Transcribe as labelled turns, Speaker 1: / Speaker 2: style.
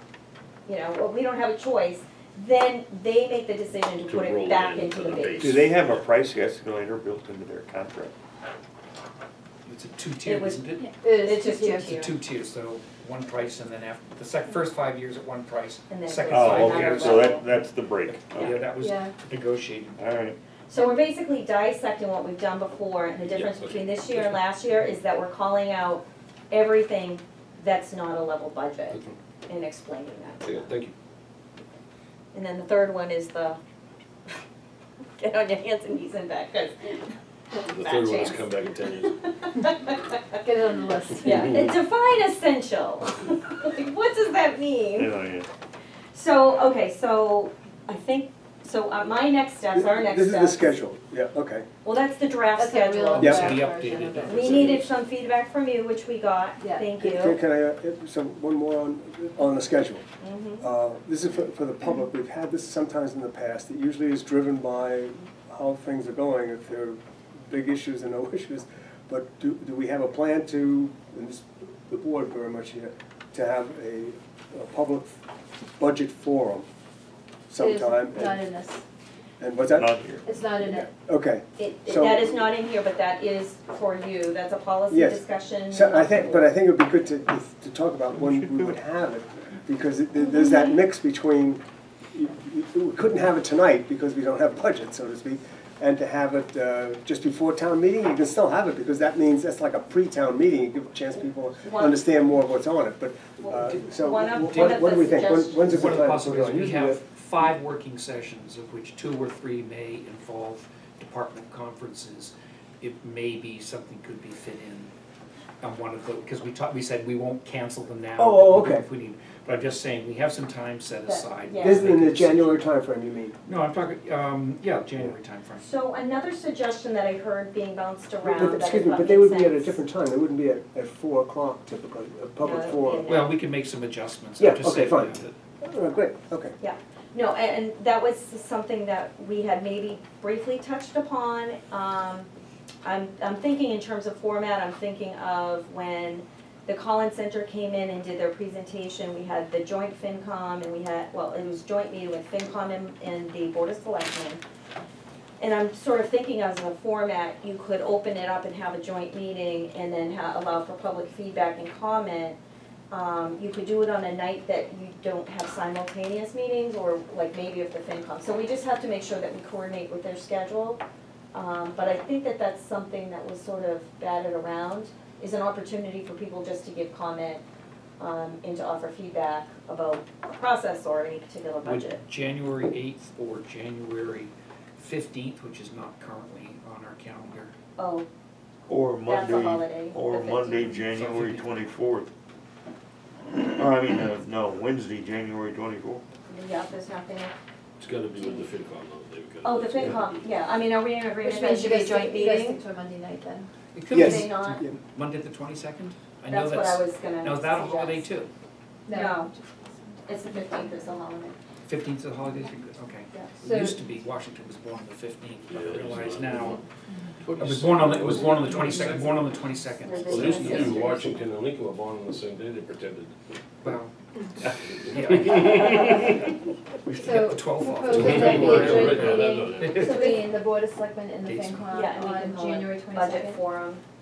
Speaker 1: you know, or we don't have a choice, then they make the decision
Speaker 2: To
Speaker 1: to put
Speaker 2: roll
Speaker 1: it
Speaker 2: it
Speaker 1: back
Speaker 2: into
Speaker 1: into the
Speaker 2: the
Speaker 1: base.
Speaker 2: base.
Speaker 3: Do they have a price escalator built into their contract?
Speaker 4: It's a two-tier,
Speaker 1: It was-
Speaker 4: isn't it?
Speaker 5: It is
Speaker 1: It's just
Speaker 5: two
Speaker 1: two
Speaker 5: tiers.
Speaker 4: It's a
Speaker 1: tier.
Speaker 4: two-tier, so one price and then after, the sec, first five years at one price,
Speaker 1: And then it
Speaker 4: second
Speaker 1: goes
Speaker 4: five
Speaker 3: Oh,
Speaker 1: to
Speaker 3: okay,
Speaker 4: years.
Speaker 3: so that, that's the break.
Speaker 4: Yeah, that was
Speaker 5: Yeah.
Speaker 4: negotiated.
Speaker 3: All right,
Speaker 1: So we're basically dissecting what we've done before, and the difference
Speaker 2: okay.
Speaker 1: between this year and last year is that we're calling out everything that's not a level budget and explaining that.
Speaker 2: Yeah, Thank you.
Speaker 1: And then the third one is the, get on your hands and knees and back, 'cause
Speaker 2: The
Speaker 1: Bad
Speaker 2: third one is
Speaker 1: chance.
Speaker 2: come back in ten years.
Speaker 5: Get it on the list.
Speaker 1: Yeah, and define essential. Like, what does that mean?
Speaker 3: yeah, yeah.
Speaker 1: So, okay, so I think, so uh, my next steps, our next
Speaker 6: This
Speaker 1: steps.
Speaker 6: is the schedule, yeah, okay.
Speaker 1: Well, that's the
Speaker 5: That's
Speaker 1: draft
Speaker 5: a real.
Speaker 1: schedule.
Speaker 4: Yeah.
Speaker 5: draft
Speaker 4: To be
Speaker 5: version of
Speaker 4: updated.
Speaker 5: it.
Speaker 1: We needed some feedback from you, which we got,
Speaker 5: Yeah.
Speaker 1: thank you.
Speaker 6: Can can I, uh, so one more on, on the schedule.
Speaker 1: Mhm.
Speaker 6: Uh, This is for, for the public, we've had this sometimes in the past, it usually is driven by how things are going, if there are big issues and no issues. But do, do we have a plan to, and this, the board very much here, to have a, a public budget forum sometime?
Speaker 5: It
Speaker 6: and-
Speaker 5: is not in this,
Speaker 6: And what's that?
Speaker 3: Not here.
Speaker 5: it's not in it.
Speaker 6: Okay,
Speaker 1: It- it-
Speaker 6: So-
Speaker 1: That is not in here, but that is for you, that's a policy
Speaker 6: Yes.
Speaker 1: discussion.
Speaker 6: So I think, but I think it'd be good to, is to talk about when we would have it, because it- there- there's that mix between, you- you- we couldn't have it tonight because we don't have budget, so to speak, and to have it uh, just before town meeting, you can still have it, because that means that's like a pre-town meeting, you give a chance people to
Speaker 1: One-
Speaker 6: understand more of what's on it, but, uh, so
Speaker 1: One of-
Speaker 6: what
Speaker 1: one of
Speaker 6: what do we
Speaker 1: the
Speaker 6: think? When- When's a
Speaker 4: One
Speaker 6: good
Speaker 4: of the
Speaker 6: time?
Speaker 4: possibilities, we
Speaker 6: Usually
Speaker 4: have five working sessions, of which two or three may involve department conferences. It may be something could be fit in on one of the, because we talked, we said we won't cancel them now.
Speaker 6: Oh, oh,
Speaker 4: but we do
Speaker 6: okay.
Speaker 4: If we need, but I'm just saying, we have some time set
Speaker 1: But,
Speaker 4: aside.
Speaker 1: yeah.
Speaker 6: This is in the January timeframe, you mean?
Speaker 4: No, I'm talking, um, yeah, January timeframe.
Speaker 1: So another suggestion that I heard being bounced
Speaker 6: But-
Speaker 1: around
Speaker 6: but-
Speaker 1: that I
Speaker 6: Excuse me,
Speaker 1: thought
Speaker 6: but they
Speaker 1: made
Speaker 6: would be at a
Speaker 1: sense.
Speaker 6: different time, they wouldn't be at, at four o'clock typically, a public
Speaker 1: No, it would be
Speaker 6: forum.
Speaker 1: at
Speaker 4: Well, we can make some adjustments. I'm
Speaker 6: Yeah,
Speaker 4: just
Speaker 6: okay,
Speaker 4: saying
Speaker 6: fine.
Speaker 4: that-
Speaker 6: Oh, Great, okay.
Speaker 1: No, a- and that was something that we had maybe briefly touched upon. Um, I'm, I'm thinking in terms of format, I'm thinking of when the Collins Center came in and did their presentation, we had the joint FinCom and we had, well, it was joint meeting with FinCom and, and the Board of Selectmen. And I'm sort of thinking as a format, you could open it up and have a joint meeting and then ha- allow for public feedback and comment. Um, you could do it on a night that you don't have simultaneous meetings, or like maybe if the FinCom, so we just have to make sure that we coordinate with their schedule. Um, but I think that that's something that was sort of batted around, is an opportunity for people just to give comment, um, and to offer feedback about process or any particular budget.
Speaker 4: Would January eighth or January fifteenth, which is not currently on our calendar,
Speaker 1: Oh,
Speaker 3: Or
Speaker 1: that's a holiday. the
Speaker 3: Or
Speaker 1: 15th.
Speaker 3: Monday, January twenty-fourth. I mean, uh, no, Wednesday, January twenty-fourth.
Speaker 1: Yeah, there's nothing,
Speaker 2: It's gotta be with the FinCom though, they've got.
Speaker 1: oh, the FinCom, yeah, I mean, are we in
Speaker 5: Which
Speaker 1: agreement that
Speaker 5: means
Speaker 1: should
Speaker 5: you
Speaker 1: be
Speaker 5: guys
Speaker 1: a joint
Speaker 5: think, you guys
Speaker 1: meeting?
Speaker 5: think for Monday night then?
Speaker 4: It could
Speaker 6: Yes.
Speaker 1: they not?
Speaker 6: yeah.
Speaker 4: Monday the twenty-second? I know
Speaker 1: That's what
Speaker 4: that's,
Speaker 1: I was gonna
Speaker 4: now is that a holiday
Speaker 1: suggest.
Speaker 4: too?
Speaker 1: No, it's the fifteenth is a holiday.
Speaker 4: Fifteenth is a holiday, too? okay.
Speaker 5: So-
Speaker 4: It used to be Washington was born on the fifteenth, but
Speaker 2: Yeah,
Speaker 4: I
Speaker 2: it's
Speaker 4: realize
Speaker 2: not.
Speaker 4: now,
Speaker 2: It
Speaker 4: it was born on, the- it was born on the twenty-second, born on the
Speaker 2: Well,
Speaker 4: twenty-second.
Speaker 2: they used to do Washington and Lincoln were born on the same day, they pretended.
Speaker 4: Well, yeah, I
Speaker 5: So,
Speaker 4: get the twelfth off.
Speaker 5: propose
Speaker 2: Yeah,
Speaker 5: that we
Speaker 2: right
Speaker 5: adjourn the
Speaker 2: now, that-
Speaker 5: meeting
Speaker 2: that-
Speaker 5: between the Board of Selectmen and the
Speaker 4: Dates.
Speaker 1: Yeah,
Speaker 5: FinCom
Speaker 1: and we can
Speaker 5: on
Speaker 1: call it
Speaker 5: January
Speaker 1: Budget
Speaker 5: twenty-second.
Speaker 1: forum.